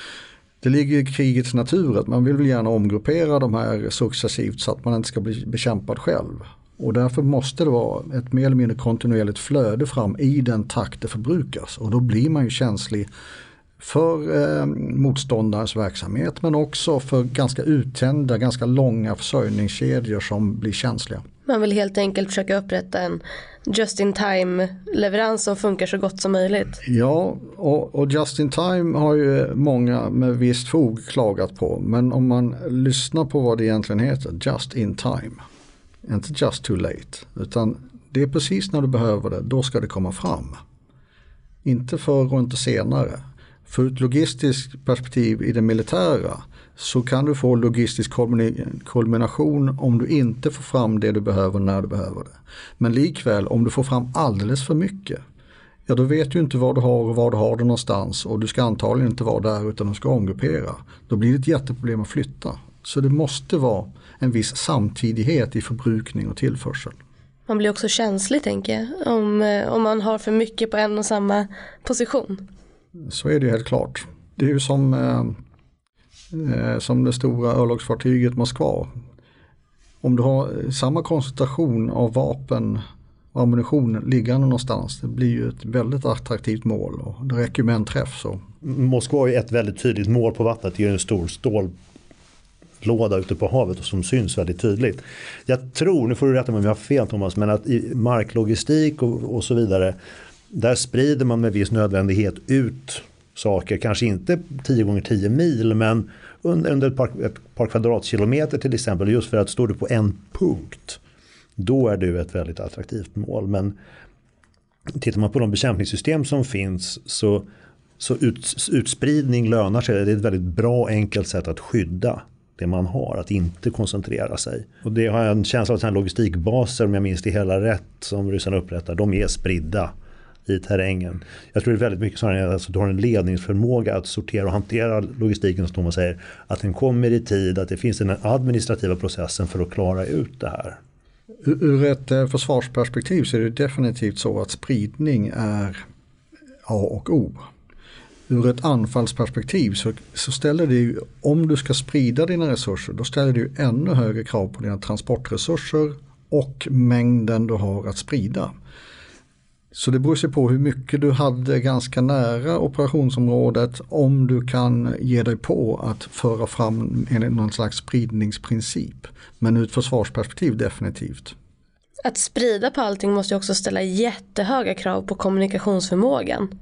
det ligger i krigets natur att man vill väl gärna omgruppera de här successivt så att man inte ska bli bekämpad själv. Och därför måste det vara ett mer eller mindre kontinuerligt flöde fram i den takt det förbrukas. Och då blir man ju känslig för eh, motståndarens verksamhet men också för ganska uttända, ganska långa försörjningskedjor som blir känsliga. Man vill helt enkelt försöka upprätta en just in time leverans som funkar så gott som möjligt. Ja, och, och just in time har ju många med visst fog klagat på. Men om man lyssnar på vad det egentligen heter, just in time. Inte just too late. Utan det är precis när du behöver det, då ska det komma fram. Inte förr och inte senare. För ett logistiskt perspektiv i det militära så kan du få logistisk kulmination om du inte får fram det du behöver när du behöver det. Men likväl om du får fram alldeles för mycket ja då vet du inte vad du har och var du har det någonstans och du ska antagligen inte vara där utan du ska omgruppera. Då blir det ett jätteproblem att flytta. Så det måste vara en viss samtidighet i förbrukning och tillförsel. Man blir också känslig tänker jag om, eh, om man har för mycket på en och samma position. Så är det helt klart. Det är ju som, eh, eh, som det stora örlogsfartyget Moskva. Om du har samma koncentration av vapen och ammunition liggande någonstans. Det blir ju ett väldigt attraktivt mål och det räcker med en träff. Så. Moskva är ett väldigt tydligt mål på vattnet. Det är en stor stållåda ute på havet och som syns väldigt tydligt. Jag tror, nu får du rätta mig om jag har fel Thomas, men att i marklogistik och, och så vidare där sprider man med viss nödvändighet ut saker, kanske inte 10 gånger 10 mil men under, ett, par, ett par kvadratkilometer till exempel. Just för att står du på en punkt då är du ett väldigt attraktivt mål. Men tittar man på de bekämpningssystem som finns så, så ut, utspridning lönar sig. Det är ett väldigt bra enkelt sätt att skydda det man har, att inte koncentrera sig. Och det har jag en känsla av att logistikbaser, om jag minns det hela rätt, som ryssarna upprättar, de är spridda i terrängen. Jag tror det är väldigt mycket snarare att alltså, du har en ledningsförmåga att sortera och hantera logistiken som Thomas säger. Att den kommer i tid, att det finns den administrativa processen för att klara ut det här. Ur ett eh, försvarsperspektiv så är det definitivt så att spridning är A och O. Ur ett anfallsperspektiv så, så ställer det ju, om du ska sprida dina resurser, då ställer det ju ännu högre krav på dina transportresurser och mängden du har att sprida. Så det beror sig på hur mycket du hade ganska nära operationsområdet om du kan ge dig på att föra fram enligt någon slags spridningsprincip. Men ur ett försvarsperspektiv definitivt. Att sprida på allting måste ju också ställa jättehöga krav på kommunikationsförmågan.